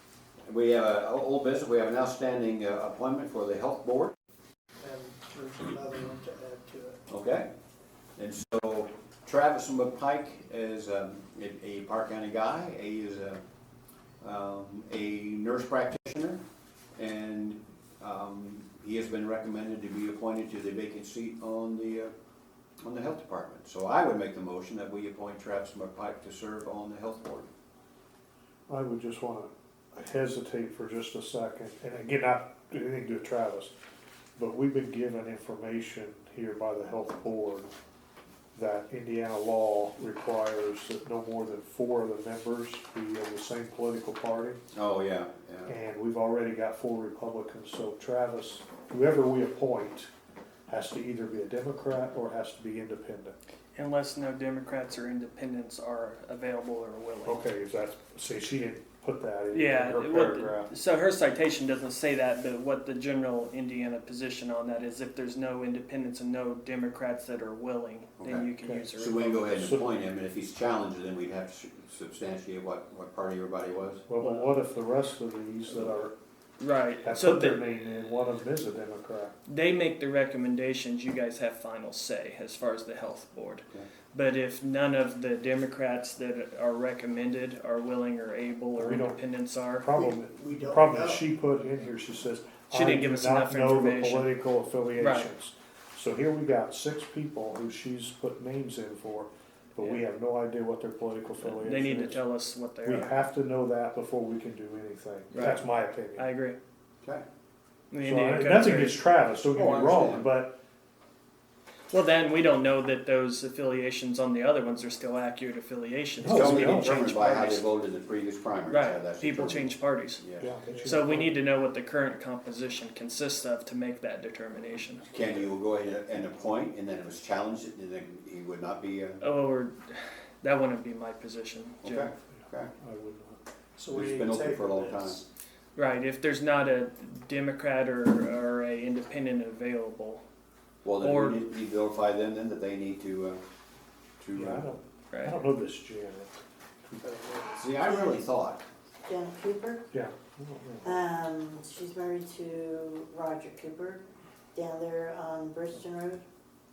We have a o- old business, we have an outstanding uh, appointment for the health board, and there's another one to add to it. okay? And so Travis McPike is um, a a Park County guy, he is a, um, a nurse practitioner, and um, he has been recommended to be appointed to the vacant seat on the, uh, on the health department. So I would make the motion that we appoint Travis McPike to serve on the health board. I would just wanna hesitate for just a second, and again, not do anything to Travis, but we've been given information here by the health board that Indiana law requires that no more than four of the members be of the same political party. Oh, yeah, yeah. And we've already got four Republicans, so Travis, whoever we appoint, has to either be a Democrat or has to be independent. Unless no Democrats or independents are available or willing. Okay, if that's, see, she didn't put that in Yeah, her it would- paragraph. So her citation doesn't say that, but what the general Indiana position on that is if there's no independents and no Democrats that are willing, Okay. then you can Okay. use a So we can go ahead and So- appoint him, and if he's challenged, then we'd have to substantiate what, what party everybody was. Well, but what if the rest of these that are, Right. have so put their the- name in, one of them is a Democrat? they make the recommendations you guys have final say as far as the health board Okay. but if none of the democrats that are recommended are willing or able or We don't- independents are Problem, We don't problem know. that she put in here, she says, She didn't give us enough I do not know the information." political Right. affiliations. So here we got six people who she's put names in for, but we Yeah. have no idea what their political affiliation is. they need to tell us what they We are have to know that before we can do anything. That's my opinion. i agree Okay. The So I- Indiana Code Nothing says- against Travis, don't get Oh, I me wrong, understand. but well then we don't know that those affiliations on the other ones are still accurate affiliations It's No, because only we we don't. can determined change by how they parties voted in the previous primary. so right that's people determined. change parties Yeah. yeah. so we need to know what the current composition consists of to make that determination Can you go ahead and appoint, and then if it's challenged, and then he would not be, uh, oh or that wouldn't be my position Jim. okay, okay. I would not. So we It's need been to open for a long table this. Right, if there's not a Democrat or, or a independent available, Well, Or- then we need to notify them then that they need to, uh, to, Yeah, I uh, don't, I right? don't know this Janet. see, I really thought, Janet Cooper, Yeah. I don't know. um, she's married to Roger Cooper down there on Burston Road.